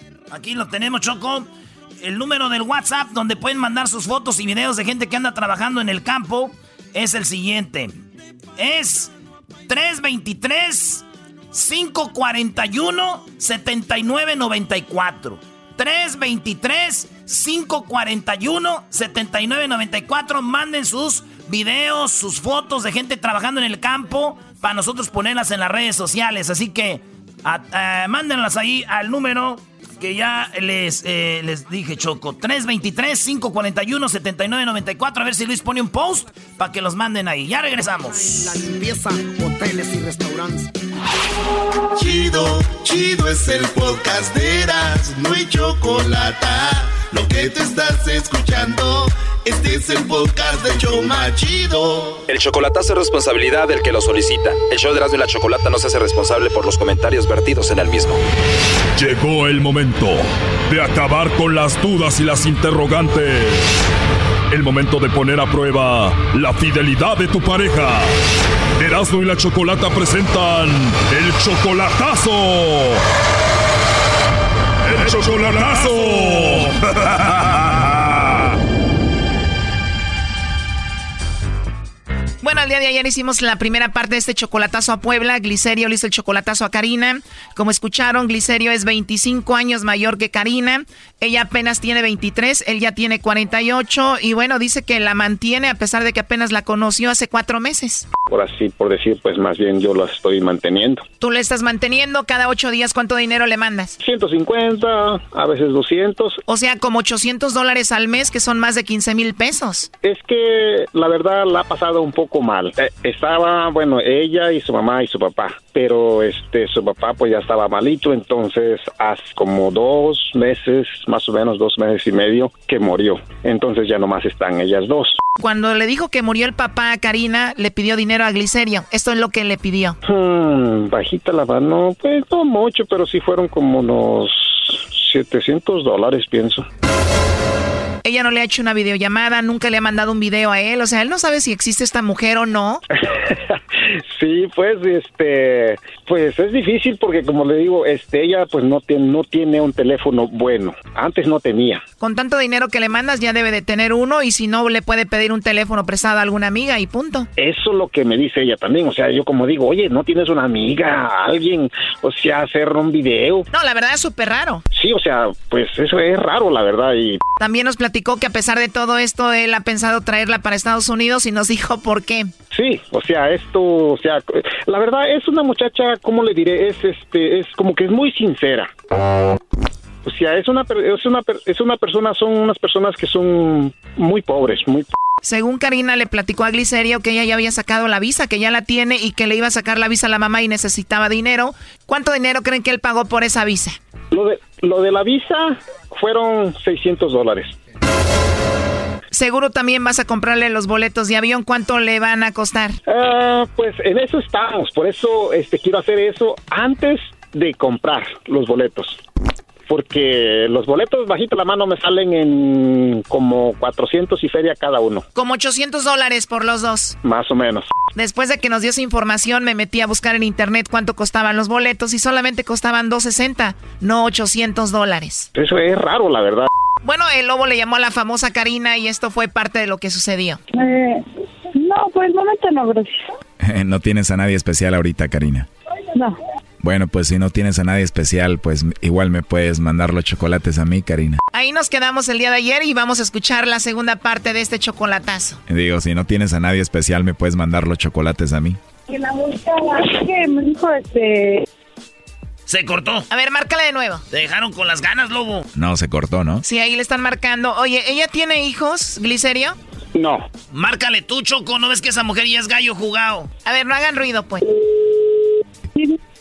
Aquí lo tenemos, Choco. El número del WhatsApp donde pueden mandar sus fotos y videos de gente que anda trabajando en el campo es el siguiente. Es 323 541 7994. 323 541 7994. Manden sus videos, sus fotos de gente trabajando en el campo para nosotros ponerlas en las redes sociales. Así que a- mándenlas ahí al número que ya les, eh, les dije, Choco. 323-541-7994. A ver si Luis pone un post para que los manden ahí. Ya regresamos. La limpieza, hoteles y restaurantes. Chido, chido es el podcast de Eras, no hay chocolate. Lo que te estás escuchando, este es el podcast de Choma Chido. El chocolatazo es responsabilidad del que lo solicita. El show de Erasmo y la Chocolata no se hace responsable por los comentarios vertidos en el mismo. Llegó el momento de acabar con las dudas y las interrogantes. El momento de poner a prueba la fidelidad de tu pareja. Erasmo y la Chocolata presentan el chocolatazo. El chocolatazo. Ha ha ha ha! Bueno, el día de ayer hicimos la primera parte de este chocolatazo a Puebla. Glicerio le hizo el chocolatazo a Karina. Como escucharon, Glicerio es 25 años mayor que Karina. Ella apenas tiene 23, él ya tiene 48. Y bueno, dice que la mantiene a pesar de que apenas la conoció hace cuatro meses. por así por decir, pues más bien yo la estoy manteniendo. Tú le estás manteniendo cada ocho días. ¿Cuánto dinero le mandas? 150, a veces 200. O sea, como 800 dólares al mes, que son más de 15 mil pesos. Es que la verdad la ha pasado un poco mal. Eh, estaba, bueno, ella y su mamá y su papá, pero este su papá pues ya estaba malito, entonces hace como dos meses, más o menos dos meses y medio, que murió. Entonces ya nomás están ellas dos. Cuando le dijo que murió el papá a Karina, le pidió dinero a Glicerio. Esto es lo que le pidió. Hmm, bajita la mano, pues no mucho, pero sí fueron como unos 700 dólares, pienso. Ella no le ha hecho una videollamada, nunca le ha mandado un video a él. O sea, él no sabe si existe esta mujer o no. Sí, pues, este, pues es difícil porque como le digo, este, ella pues no tiene, no tiene un teléfono bueno. Antes no tenía. Con tanto dinero que le mandas, ya debe de tener uno. Y si no, le puede pedir un teléfono prestado a alguna amiga y punto. Eso es lo que me dice ella también. O sea, yo como digo, oye, ¿no tienes una amiga, alguien, o sea, hacer un video? No, la verdad es súper raro. Sí, o sea, pues eso es raro, la verdad. Y También nos platicó que a pesar de todo esto, él ha pensado traerla para Estados Unidos y nos dijo por qué. sí, o sea, esto, o sea, la verdad es una muchacha, ¿cómo le diré? Es, este, es como que es muy sincera. O sea, es una, es una, es una persona, son unas personas que son muy pobres, muy Según Karina le platicó a Glicerio que ella ya había sacado la visa, que ya la tiene y que le iba a sacar la visa a la mamá y necesitaba dinero. ¿Cuánto dinero creen que él pagó por esa visa? Lo de, lo de la visa fueron 600 dólares. Seguro también vas a comprarle los boletos de avión. ¿Cuánto le van a costar? Ah, pues en eso estamos, por eso este, quiero hacer eso antes de comprar los boletos. porque los boletos bajito la mano me salen en como 400 y feria cada uno. Como 800 dólares por los dos. Más o menos. Después de que nos dio esa información, me metí a buscar en internet cuánto costaban los boletos y solamente costaban 260, no 800 dólares. Eso es raro, la verdad. Bueno, el lobo le llamó a la famosa Karina y esto fue parte de lo que sucedió. Eh, no, pues no no, gracias. no tienes a nadie especial ahorita, Karina. No. Bueno, pues si no tienes a nadie especial, pues igual me puedes mandar los chocolates a mí, Karina. Ahí nos quedamos el día de ayer y vamos a escuchar la segunda parte de este chocolatazo. Digo, si no tienes a nadie especial, me puedes mandar los chocolates a mí. Que la que me dijo este... Se cortó. A ver, márcale de nuevo. Te dejaron con las ganas, lobo. No, se cortó, ¿no? Sí, ahí le están marcando. Oye, ¿ella tiene hijos, Glicerio? No. Márcale tú, Choco. ¿No ves que esa mujer ya es gallo jugado? A ver, no hagan ruido, pues.